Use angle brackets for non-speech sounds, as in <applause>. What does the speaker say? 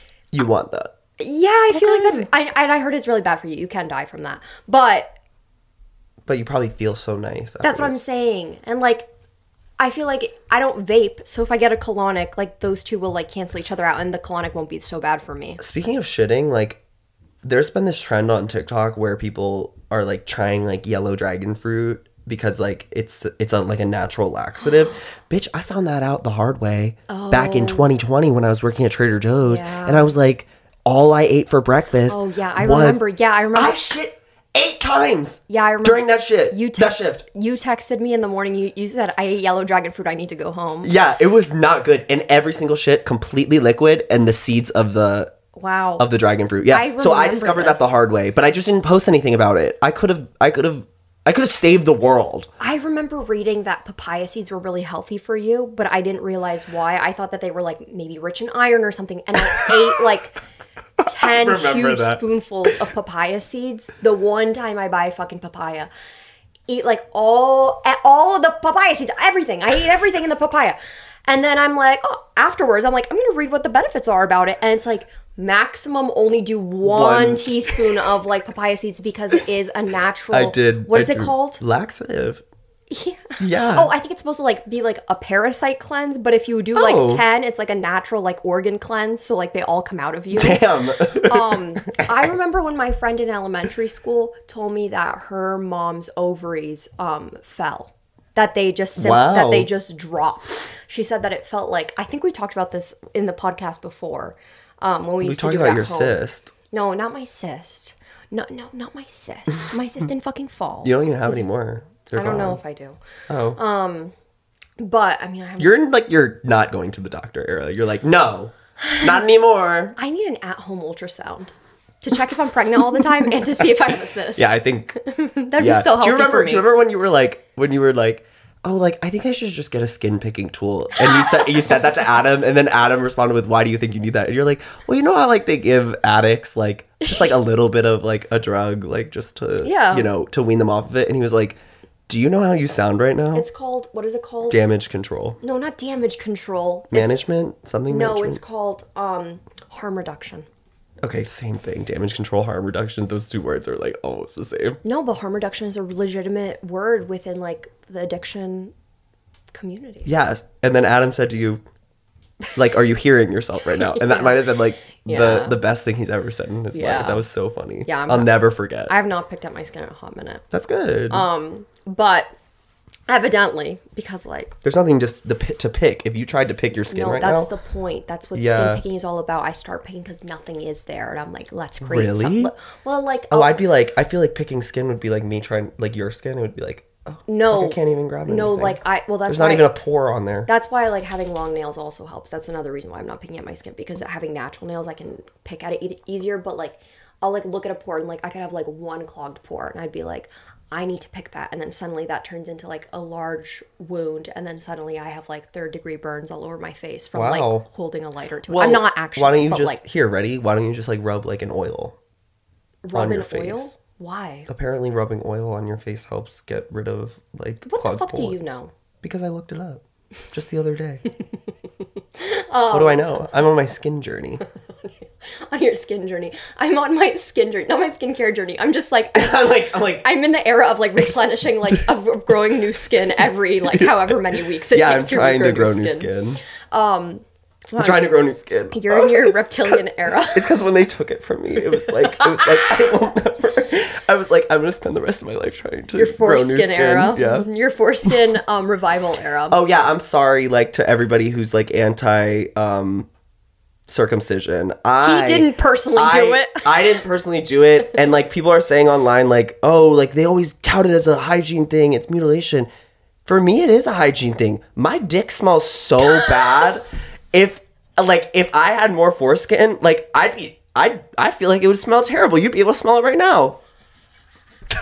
you want that. yeah, I feel like that. I and I heard it's really bad for you. You can die from that, but But you probably feel so nice. That's what I'm saying. And like I feel like I don't vape, so if I get a colonic, like those two will like cancel each other out and the colonic won't be so bad for me. Speaking of shitting, like there's been this trend on TikTok where people are like trying like yellow dragon fruit because like it's it's a like a natural laxative. <gasps> Bitch, I found that out the hard way back in 2020 when I was working at Trader Joe's Oh. Yeah. and I was like all I ate for breakfast. Oh yeah, I was- remember. Yeah, I remember. I shit 8 times. yeah, I remember. During that shit. you You te- that shift. You texted me in the morning. You you said I ate yellow dragon fruit. I need to go home. Yeah, it was not good and every single shit completely liquid and the seeds of the Wow. of the dragon fruit. Yeah. I so I remember discovered this. that the hard way, but I just didn't post anything about it. I could have I could have I could have saved the world. I remember reading that papaya seeds were really healthy for you, but I didn't realize why. I thought that they were like maybe rich in iron or something, and <laughs> I ate like ten remember huge that. spoonfuls of papaya seeds. The one time I buy fucking papaya, eat like all eh, all of the papaya seeds, everything. I ate everything in the papaya, and then I'm like, oh, afterwards, I'm like, I'm gonna read what the benefits are about it, and it's like. Maximum only do one, One. teaspoon of like papaya seeds because it is a natural. I did. Oh, What I is it did called? Laxative. Yeah. Yeah. Oh, I think it's supposed to like be like a parasite cleanse, but if you do Oh. like ten, it's like a natural like organ cleanse, so like they all come out of <laughs> you. Damn. Um, <laughs> I remember when my friend in elementary school told me that her mom's ovaries um fell, that they just sim- that Wow. they just dropped. She said that it felt like I think we talked about this in the podcast before. Um, when we, we used to talked do it about at your home. cyst. No, not my cyst. No, no, not my cyst. My cyst didn't fucking fall. <laughs> You don't even have any more. They're I don't know gone. if I do. Um, Oh. But I mean, I haven't. you're in like you're not going to the doctor era. You're like, no, not anymore. I need an at-home ultrasound to check if I'm pregnant all the time and to see if <laughs> I have a cyst. Yeah, I think that'd yeah. be so helpful. do you remember For me. do you remember when you were like when you were like Oh, like I think I should just get a skin picking tool, and you said you said that to Adam, and then Adam responded with, "Why do you think you need that?" And you're like, "Well, you know how like they give addicts like just like a little bit of like a drug, like just to Yeah. you know to wean them off of it." And he was like, "Do you know how you sound right now? It's called what is it called? Damage control, no, not damage control. It's- management, something. no, management? it's called um harm reduction. okay, same thing. Damage control, harm reduction. Those two words are like almost the same. No, but harm reduction is a legitimate word within like the addiction community. Yes. And then Adam said to you, like, are you hearing yourself right <laughs> now? And that might have been like Yeah. the the best thing he's ever said in his Yeah. life. That was so funny. Yeah, I'm I'll not- never forget. I Um, have not picked up my skin in a hot minute, That's good. but evidently because like There's nothing just the pi- to pick. If you tried to pick your skin No, right now, that's the point. That's what Yeah. skin picking is all about. I start picking because nothing is there, and I'm like, let's create. Really? Some, well, like oh, I'll- I'd be like, "Oh, I feel like picking skin would be like me trying like your skin. It would be like no, I can't even grab anything. no, like I well that's There's not why- even a pour on there. that's why like having long nails also helps. That's another reason why I'm not picking at my skin because having natural nails I can pick at it e- easier. But like I'll like look at a pore and like I could have like one clogged pore and I'd be like I need to pick that and then suddenly that turns into like a large wound and then suddenly I have like third degree burns all over my face from Wow. like holding a lighter to it. I'm not actually. Why don't you but, just like here? Ready? Why don't you just like rub like an oil? rub on in your oil? face? Why? <laughs> Apparently, rubbing oil on your face helps get rid of like What the clogged fuck do you pores. know? Because I looked it up just the other <laughs> day. What do Oh. I know? I'm on my skin journey. <laughs> <laughs> On your skin journey, I'm on my skin journey, not my skincare journey. I'm just like <laughs> I'm like, I'm like, I'm in the era of like replenishing, like <laughs> of of growing new skin every like however many weeks it yeah, takes I'm trying to grow new skin. skin. Um, I'm trying to grow new skin. <laughs> You're <laughs> in your reptilian era. It's because when they took it from me, it was like it was like I will never. I was like I'm gonna spend the rest of my life trying to Your <laughs> grow new foreskin skin. era. Mm-hmm. Yeah. <laughs> Your foreskin um, revival era. Oh yeah, I'm sorry. Like to everybody who's like anti um, circumcision. I didn't personally I- do it. <laughs> I didn't personally do it, and like people are saying online, like oh, like they always tout it as a hygiene thing. It's mutilation. For me, it is a hygiene thing. My dick smells so <laughs> bad. If like if I had more foreskin, like I'd be. I I feel like it would smell terrible. You'd be able to smell it right now.